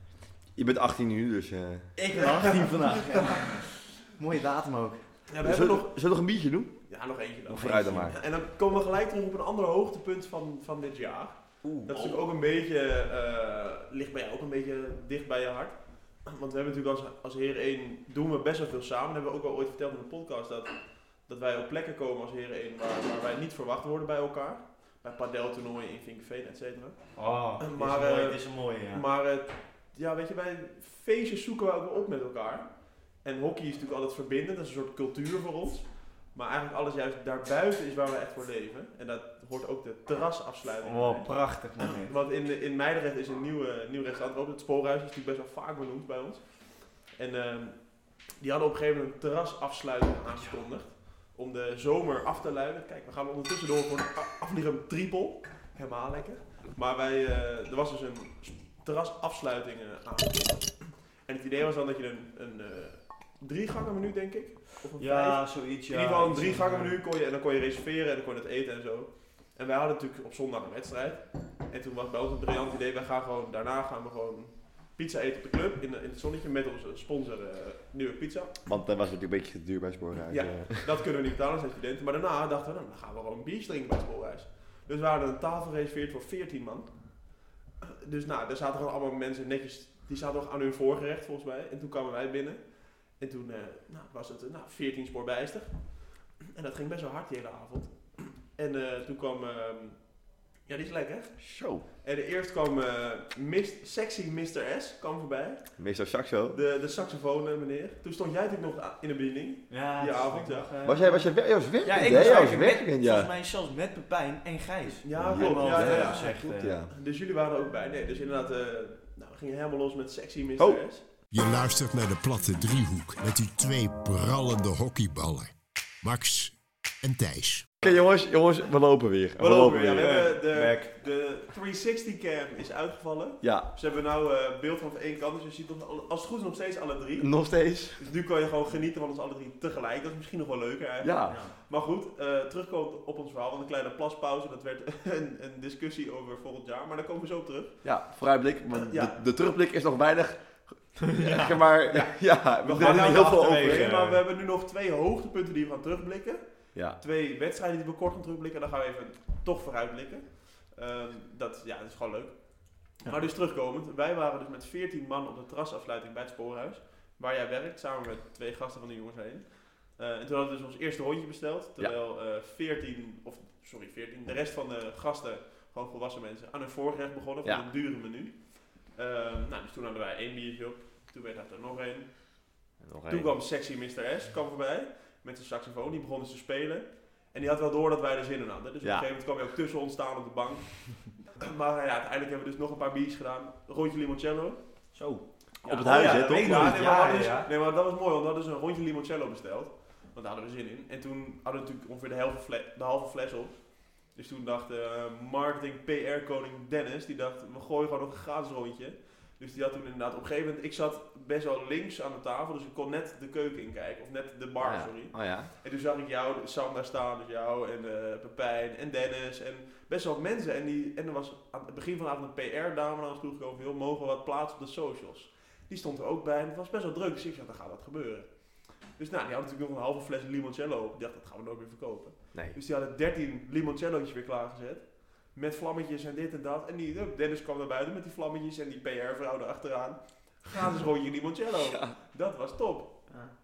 Je bent 18 nu, dus... eh zullen, ik ben 18 vandaag. Ja. Mooie datum ook. Ja, we Dus- hebben nog, we- zullen we nog een biertje doen? ja, nog eentje dan. Of vooruit dan eentje. maar. En dan komen we gelijk terug op een ander hoogtepunt van, van dit jaar. Oeh, Dat is natuurlijk ook een beetje, eh, ligt bij jou ook een beetje dicht bij je hart. Want we hebben natuurlijk als, als Heer 1, doen we best wel veel samen. Dat hebben we ook al ooit verteld in de podcast, dat, dat wij op plekken komen als Heer 1 waar, waar wij niet verwacht worden bij elkaar. Bij padeltoernooien in Vinkenveen, et cetera. Oh, dit is Maar, een mooie, eh, dit is een mooie, ja. Maar eh, ja, weet je, bij feestjes zoeken we ook wel op met elkaar. En hockey is natuurlijk altijd verbindend, dat is een soort cultuur voor ons. Maar eigenlijk alles juist daarbuiten is waar we echt voor leven. En dat hoort ook de terrasafsluiting. bij. Oh, prachtig moment. Want in, in Meidrecht is een nieuwe, nieuw restaurant open. Het Spoorhuis is natuurlijk best wel vaak benoemd bij ons. En ehm, die hadden op een gegeven moment een terrasafsluiting aangekondigd. Om de zomer af te luiden. Kijk, we gaan ondertussen door voor een a- afvliegend triple. Helemaal lekker. Maar wij, eh, er was dus een s- terrasafsluiting eh, aangekondigd. En het idee was dan dat je een, een eh, drie gangen menu, denk ik. Of een vijf. Ja, zoiets, ja. In ieder geval een iets drie van- eh, gangen menu kon je, en dan kon je reserveren en dan kon je het eten en zo. En wij hadden natuurlijk op zondag een wedstrijd. En toen was bij ons een briljant idee, wij gaan gewoon, daarna gaan we gewoon pizza eten op de club in, in het zonnetje met onze sponsor eh, Nieuwe Pizza. Want dat was het natuurlijk een beetje te duur bij Spoorrijden. Ja. Dat kunnen we niet betalen als studenten. Maar daarna dachten we, nou, dan gaan we gewoon biertje drinken bij het schoolhuis. Dus we hadden een tafel gereserveerd voor 14 man. Dus nou, daar zaten gewoon allemaal mensen netjes. Die zaten nog aan hun voorgerecht volgens mij. En toen kwamen wij binnen. En toen eh, nou, was het eh, nou, 14 spoor bijster. En dat ging best wel hard die hele avond. En eh, toen kwam... ehm, ja, die is lekker. Zo. En eerst kwam eh, Mist- Sexy Mr. S kwam voorbij. Meester Saxo. De, de saxofoon eh, meneer. Toen stond jij natuurlijk nog a- in de bediening. Ja, Die dat is avond, natuurlijk nog, eh, Was jij, was jij, wer- jij was Ja, werkend, ik hè? was Jij was eigenlijk met- werkend, Volgens ja. mij zelfs met Pepijn en Gijs. Ja, Ja, klopt. man, Ja, ja, dat ja. is echt, Klopt, eh, ja. Dus jullie waren er ook bij. Nee, dus inderdaad, eh, nou, we gingen helemaal los met Sexy Mr. Oh. S. Je luistert naar de platte driehoek met die twee prallende hockeyballen. Max en Thijs. Oké jongens, jongens, we lopen weer. We, Ja, we hebben de, Back. de 360 cam is uitgevallen. Ja, Dus hebben we nou eh, beeld van één kant. Dus je ziet ons alle- als het goed is nog steeds alle drie. nog steeds. Dus nu kan je gewoon genieten van ons alle drie tegelijk. Dat is misschien nog wel leuker eigenlijk. Ja. Maar goed, eh terugkomen op ons verhaal. Want een kleine plaspauze, dat werd een, een discussie over volgend jaar. Maar daar komen we zo op terug. Ja, vooruitblik. Want Ja. de, de terugblik is nog weinig. Ja, maar ja, we We doen gaan er daar heel veel achterwege, over. eh. Maar we hebben nu nog twee hoogtepunten die we gaan terugblikken. Ja, Twee wedstrijden die we kort gaan terugblikken. En dan gaan we even toch vooruitblikken. Ehm, dat, ja, dat is gewoon leuk. Maar dus terugkomend. Wij waren dus met 14 man op de terrasafsluiting bij het Spoorhuis. Waar jij werkt, samen met twee gasten van de jongens heen. Eh, en toen hadden we dus ons eerste rondje besteld. Terwijl eh 14, of sorry, 14, de rest van de gasten, gewoon volwassen mensen, aan hun voorgerecht begonnen. Van Ja. een dure menu. Ehm, nou, dus toen hadden wij één biertje op. Toen werd dat er nog één. nog Toen één. kwam Sexy Mr. S kwam voorbij met zijn saxofoon. Die begon dus te spelen. En die had wel door dat wij er zin in hadden. Dus Ja. op een gegeven moment kwam hij ook tussen ons staan op de bank. maar ja, uiteindelijk hebben we dus nog een paar biertjes gedaan. Rondje limoncello. Zo. Op het huis, hè, dat toch? weet ik nog Ja, niet. Oh nee, maar we hadden dus- ja, ja. Nee, maar dat was mooi, want we hadden dus een rondje limoncello besteld. Want daar hadden we zin in. En toen hadden we natuurlijk ongeveer de, helft fle- de halve fles op. Dus toen dacht eh, marketing PR koning Dennis, die dacht, we gooien gewoon nog een gratis rondje. Dus die had toen inderdaad op een gegeven moment, ik zat best wel links aan de tafel, dus ik kon net de keuken inkijken, of net de bar, Ja. sorry. Oh ja. En toen zag ik jou, Sam daar staan, dus jou en eh, Pepijn en Dennis en best wel wat mensen. En, die, en er was aan het begin van de avond een PR-dame naar ons toegekomen, heel mogen we wat plaatsen op de socials. Die stond er ook bij en het was best wel druk, dus ik dacht, er gaat wat gebeuren. Dus nou, die had natuurlijk nog een halve fles limoncello op. Ik dacht, dat gaan we nooit meer verkopen. Nee. Dus die hadden 13 limoncello's weer klaargezet. Met vlammetjes en dit en dat. En die, hup, Dennis kwam naar buiten met die vlammetjes en die PR-vrouw erachteraan. Gratis rondje limoncello. Dat was top. Ja.